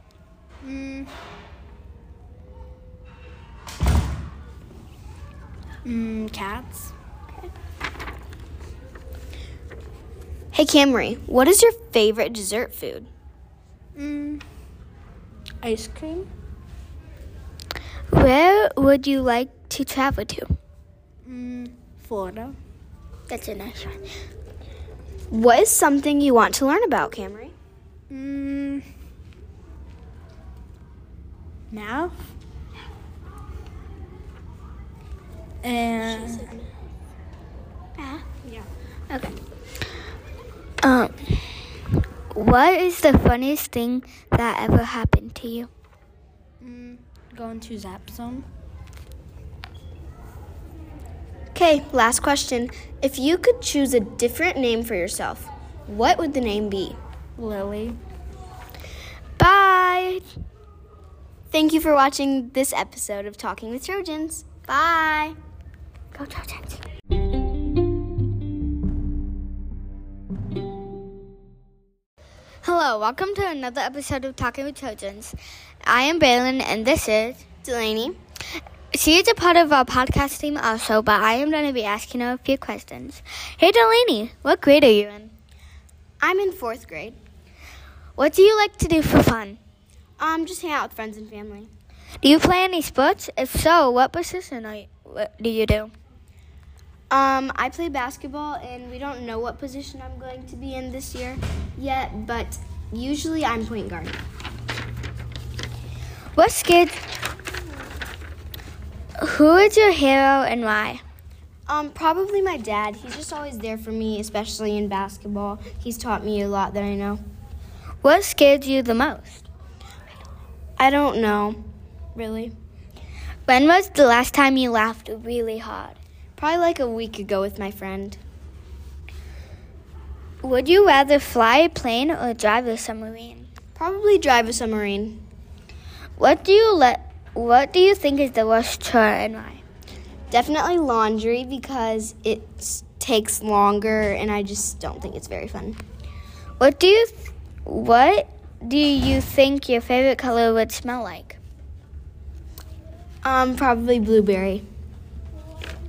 Mm. Mm, cats? Hey Camry, what is your favorite dessert food? Mm. Ice cream? Where would you like to travel to? Mm, Florida. That's a nice one. What is something you want to learn about, Camry? Mm. Now. And Uh, Okay. Um, what is the funniest thing that ever happened to you? mm, going to Zap Zone. Okay, last question. If you could choose a different name for yourself, what would the name be? Lily. Bye. Thank you for watching this episode of Talking with Trojans. Bye! Go Trojans. Hello, welcome to another episode of Talking with Trojans. I am Braylon, and this is Delaney. She is a part of our podcast team also, but I am going to be asking her a few questions. Hey, Delaney, what grade are you in? I'm in fourth grade. What do you like to do for fun? Um, just hang out with friends and family. Do you play any sports? If so, what position are you, what do you do? Um, I play basketball, and we don't know what position I'm going to be in this year yet, but usually I'm point guard. What scared? Who is your hero and why? Um, probably my dad. He's just always there for me, especially in basketball. He's taught me a lot that I know. What scared you the most? I don't know, really. When was the last time you laughed really hard? Probably like a week ago with my friend. Would you rather fly a plane or drive a submarine? Probably drive a submarine. What do you let? What do you think is the worst chore and why? Definitely laundry because it takes longer and I just don't think it's very fun. What do you th- what do you think your favorite color would smell like? Um, probably blueberry.